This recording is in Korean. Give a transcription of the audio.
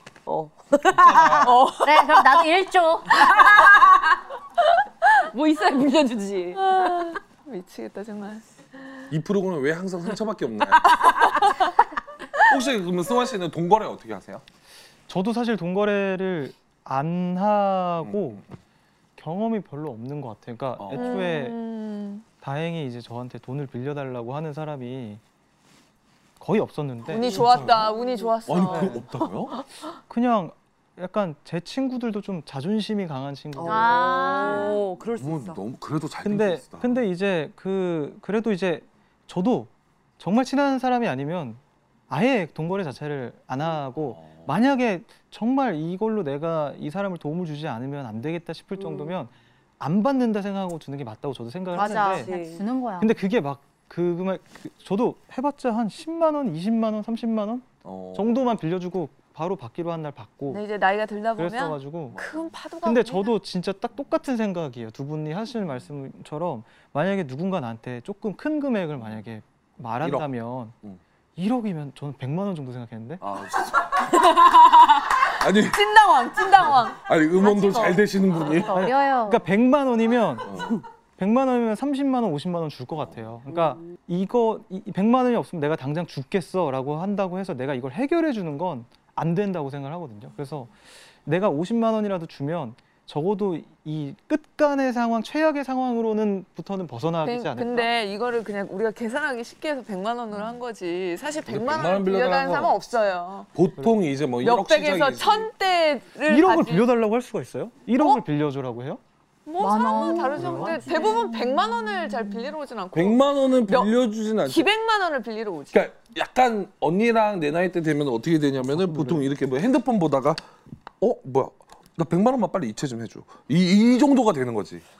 어. 네 그럼 나도 1조. 뭐 있어야 빌려주지 미치겠다 정말. 이 프로그램 왜 항상 상처밖에 없나요? 혹시 그러면 승환 씨는 동거래 어떻게 하세요? 저도 사실 동거래를 안 하고 경험이 별로 없는 것 같아요. 그러니까 어. 애초에 음, 다행히 이제 저한테 돈을 빌려달라고 하는 사람이 거의 없었는데 운이 좋았다. 운이 좋았어. 네. 아니 그거 없다고요? 그냥 약간 제 친구들도 좀 자존심이 강한 친구들. 아. 오, 그럴 수 어머, 있어. 뭐 너무 그래도 잘 근데 생겼다. 근데 이제 그 그래도 이제 저도 정말 친한 사람이 아니면 아예 동거래 자체를 안 하고 어. 만약에 정말 이걸로 내가 이 사람을 도움을 주지 않으면 안 되겠다 싶을 음. 정도면 안 받는다 생각하고 주는 게 맞다고 저도 생각을 맞아. 하는데 그냥 주는 거야. 근데 그게 막 그금에 그- 저도 해봤자 한 10만 원, 20만 원, 30만 원 어. 정도만 빌려주고 바로 받기로 한 날 받고 근데 이제 나이가 들다 네, 보면 그랬어가지고 큰 파도가. 근데 오긴 저도 진짜 딱 똑같은 생각이에요. 두 분이 음. 하시는 말씀처럼 만약에 누군가 나한테 조금 큰 금액을 만약에 말한다면 음. 1억. 이면 저는 100만 원 정도 어. 생각했는데 아 진짜. 아니 하다. 찐당왕, 찐당왕. 아니 음원도 잘 되시는 분이. 어려요. 그러니까 100만 원이면 100만 원이면 30만 원, 50만 원 줄 것 같아요. 그러니까 음. 이거 이 100만 원이 없으면 내가 당장 죽겠어라고 한다고 해서 내가 이걸 해결해 주는 건 안 된다고 생각을 하거든요. 그래서 내가 50만 원이라도 주면 적어도 이 끝간의 상황, 최악의 상황으로는 부터는 벗어나지 않을까. 네, 근데 이거를 그냥 우리가 계산하기 쉽게 해서 100만 원으로 한 거지. 사실 근데 100만 원 100만 원 빌려달라는 빌려달라는 사람 거. 없어요. 보통 이제 뭐 1억 몇백에서 시작이지. 천대를 1억을 가진- 빌려달라고 할 수가 있어요? 1억을 빌려주라고 해요? 뭐 사람마다 다르죠. 근데 대부분 100만 원을 잘 빌리러 오진 않고 100만 원은 몇- 빌려주진 않죠. 200만 원을 빌리러 오지. 그러니까 약간 언니랑 내 나이 때 되면 어떻게 되냐면은 보통 이렇게 뭐 핸드폰 보다가 어 뭐야 나 100만 원만 빨리 이체 좀 해줘 이, 이 정도가 되는 거지.